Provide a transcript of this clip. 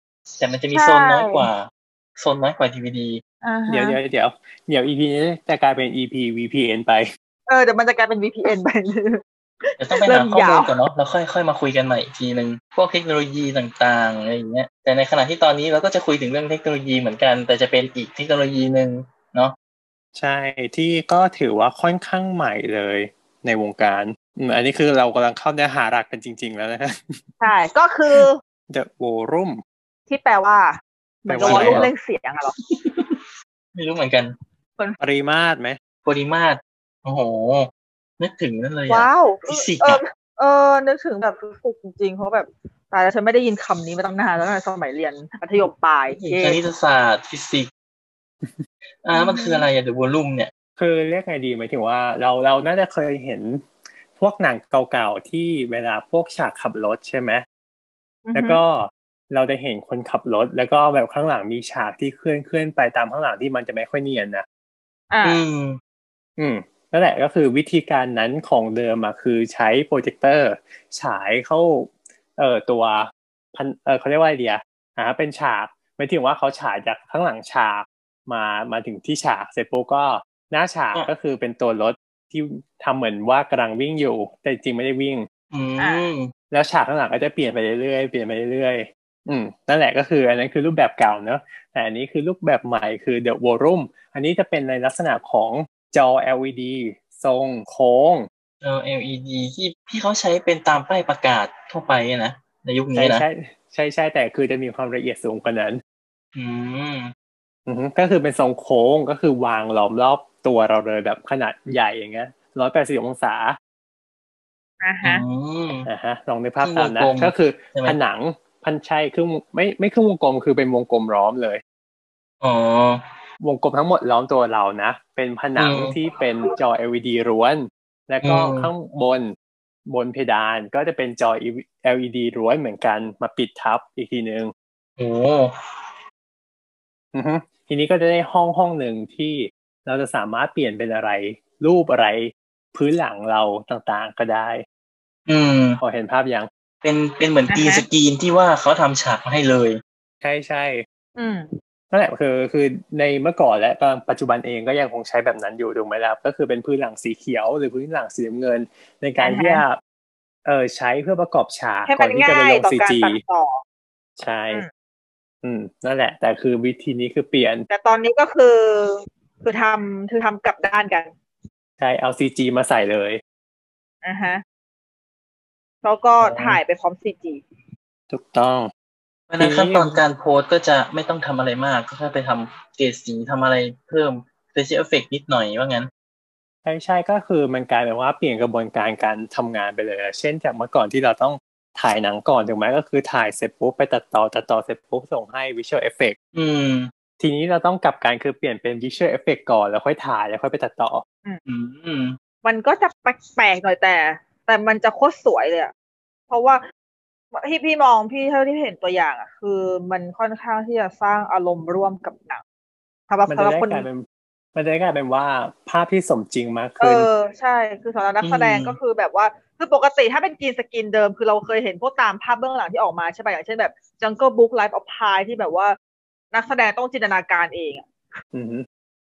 แต่มันจะมีโซนน้อยกว่า โซนน้อยกว่าดีวดี อ่าฮะ เดี๋ยวเดี๋ยวเดี๋ยวเดี๋ยว EP นี้จะกลายเป็น EP VPN ไป เออเดี๋ยวมันจะกลายเป็น VPN ไปเลย จะต้องไป เริ่ หามข้อมู ยา ล ว ก่อนเนาะแล้วค่อยค่อยมาคุยกันใหม่อีกทีหนึ่งพวกเทคโนโลยีต่างๆอะไรอย่างเงี้ยแต่ในขณะที่ตอนนี้เราก็จะคุยถึงเรื่องเทคโนโลยีเหมือนกัน แต่จะเป็นอีกเทคโนโลยีหนึ่งเนาะ ใช่ที่ก็ถือว่าค่อนข้างใหม่เลยในวงการอืมอันนี้คือเรากำลังเข้าเนื้อหาหลักกันจริง ๆ แล้วนะฮ ะ ใช่ก็คือ The Volume ที่แปลว่าเหมือนกับว่า แปล ลู ว่าอะกไรเล่นเสียงอะเหรอ ไม่รู้เหมือนกัน ปริมาตรไหม ปริมาตรโอ้โหนึกถึงนั่นเลยอะ ว้าว ฟิสิกส์ เอ อะ อเออนึกถึงแบบฟิสิกส์จริงๆเพราะแบบตายแล้วฉันไม่ได้ยินคำนี้มาตั้งนานแล้วตั้งแต่สมัยเรียนมัธยมปลายเย้ คณิตศาสตร์ฟิสิกส์อ่ามันคืออะไรอะเดอะวอลลุ่มเนี่ย คือเรียกไงดีหมายถึงว่าเราเราน่าจะเคยเห็นพวกหนังเก่าๆที่เวลาพวกฉากขับรถใช่ไหมแล้วก็เราจะเห็นคนขับรถ แล้วก็แบบข้างหลังมีฉากที่เคลื่อนเคลื่อนไปตามข้างหลังที่มันจะไม่ค่อยเนียนนะ อ่า อืม อืมนั่นแหละก็คือวิธีการนั้นของเดิมอะคือใช้โปรเจคเตอร์ฉายเข้าเอ่อตัวพันเออเขาเรียกว่าอะไรเดียอ่าเป็นฉากหมายถึงว่าเขาฉายจากข้างหลังฉากมามาถึงที่ฉากเสร็จปุ๊บก็หน้าฉาก อ่ะ ก็คือเป็นตัวรถที่ทำเหมือนว่ากำลังวิ่งอยู่ แต่จริงไม่ได้วิ่ง อืม แล้วฉากข้างหลังก็จะเปลี่ยนไปเรื่อยๆเปลี่ยนไปเรื่อยๆอืมนั่นแหละก็คืออันนั้นคือรูปแบบเก่าเนอะแต่อันนี้คือรูปแบบใหม่คือ The Volume อันนี้จะเป็นในลักษณะของจอ LED ทรงโค้ง เออ LED ที่ที่เขาใช้เป็นตามป้ายประกาศทั่วไปอะนะในยุคนี้ ใช่ นะ ใช่ใช่ใช่แต่คือจะมีความละเอียดสูงกว่านั้น อืม อือฮึก็คือเป็นทรงโค้งก็คือวางล้อมรอบตัวเราเลยแบบขนาดใหญ่อย่างเงี้ยร้อยแปดสิบองศา อ่า อื ฮะ ม อ่ะฮะลองในกภาพตามนะ ครึ่งวงกลม ก็คือ ใช่ไหม ผนังพันชัยครึ่งไม่ไม่ครึ่งวงกลมคือเป็นวงกลมล้อมเลย อ๋อ วงกลมทั้งหมดล้อมตัวเรานะ เป็นผนัง อืม ที่เป็นจอ LED ล้วน แล้วก็ อืม ข้างบนบนเพดานก็จะเป็นจอ LED ล้วนเหมือนกันมาปิดทับอีกทีหนึ่ง โอ้ อือฮึทีนี้ก็จะได้ห้องห้องหนึ่งที่เราจะสามารถเปลี่ยนเป็นอะไร รูปอะไร พื้นหลังเราต่างๆก็ได้ อืม พอเห็นภาพยัง เป็นเป็นเหมือนตีสกรีนที่ว่าเขาทำฉากมาให้เลย ใช่ใช่ อืม นั่นแหละคือคือในเมื่อก่อนและปัจจุบันเองก็ยังคงใช้แบบนั้นอยู่ถูกไหมล่ะก็คือเป็นพื้นหลังสีเขียว หรือพื้นหลังสีน้ำเงิน ในการ อ่าฮะ ที่จะเออใช้เพื่อประกอบฉาก ให้ ก่ มั อน น ที่จะไป ง่าย ลง ต่อ ซี การ จี ตัดต่อ ใช่ อืม อืมนั่นแหละ แต่คือวิธีนี้คือเปลี่ยน แต่ตอนนี้ก็คือ คือทำคือทำกลับด้านกัน ใช่เอาซีจีมาใส่เลย อ่าฮะแล้วก็ อ๋อ ถ่ายไปพร้อมซีจี ถูกต้อง เพราะฉะนั้นขั้นตอนการโพสต์ก็จะไม่ต้องทำอะไรมาก ก็แค่ไปทำเกรดสีทำอะไรเพิ่ม special effect นิดหน่อยว่างั้น ใช่ใช่ก็คือมันกลายเป็นว่าเปลี่ยนกระบวนการการทำงานไปเลยอะเช่นจากเมื่อก่อนที่เราต้องถ่ายหนังก่อนถูกไหมก็คือถ่ายเสร็จปุ๊บไปตัดต่อตัดต่อเสร็จปุ๊บส่งให้ Visual Effect อืม ทีนี้เราต้องกลับกันคือเปลี่ยนเป็น Visual Effect ก่อนแล้วค่อยถ่ายแล้วค่อยไปตัดต่อ อืม มันก็จะแปลกๆหน่อยแต่ แต่มันจะโคตรสวยเลยอะเพราะว่าที่พี่มองพี่เท่าที่เห็นตัวอย่างอะคือมันค่อนข้างที่จะสร้างอารมณ์ร่วมกับหนังสำหรับ มัน สำ จะ หรับ ได้ คน กลายเป็นมันจะได้กลายเป็นว่าภาพที่สมจริงมาก เอ ขึ้น อใช่คือสำหรับนักแสดง อืม ก็คือแบบว่าคือปกติถ้าเป็นกรีนสกินเดิม คือเราเคยเห็นพวกตามภาพเบื้องหลังที่ออกมาใช่ป่ะอย่างเช่นแบบ Jungle Book Life of Pi ที่แบบว่านักแสดงต้องจินตนาการเองอะ อือฮึ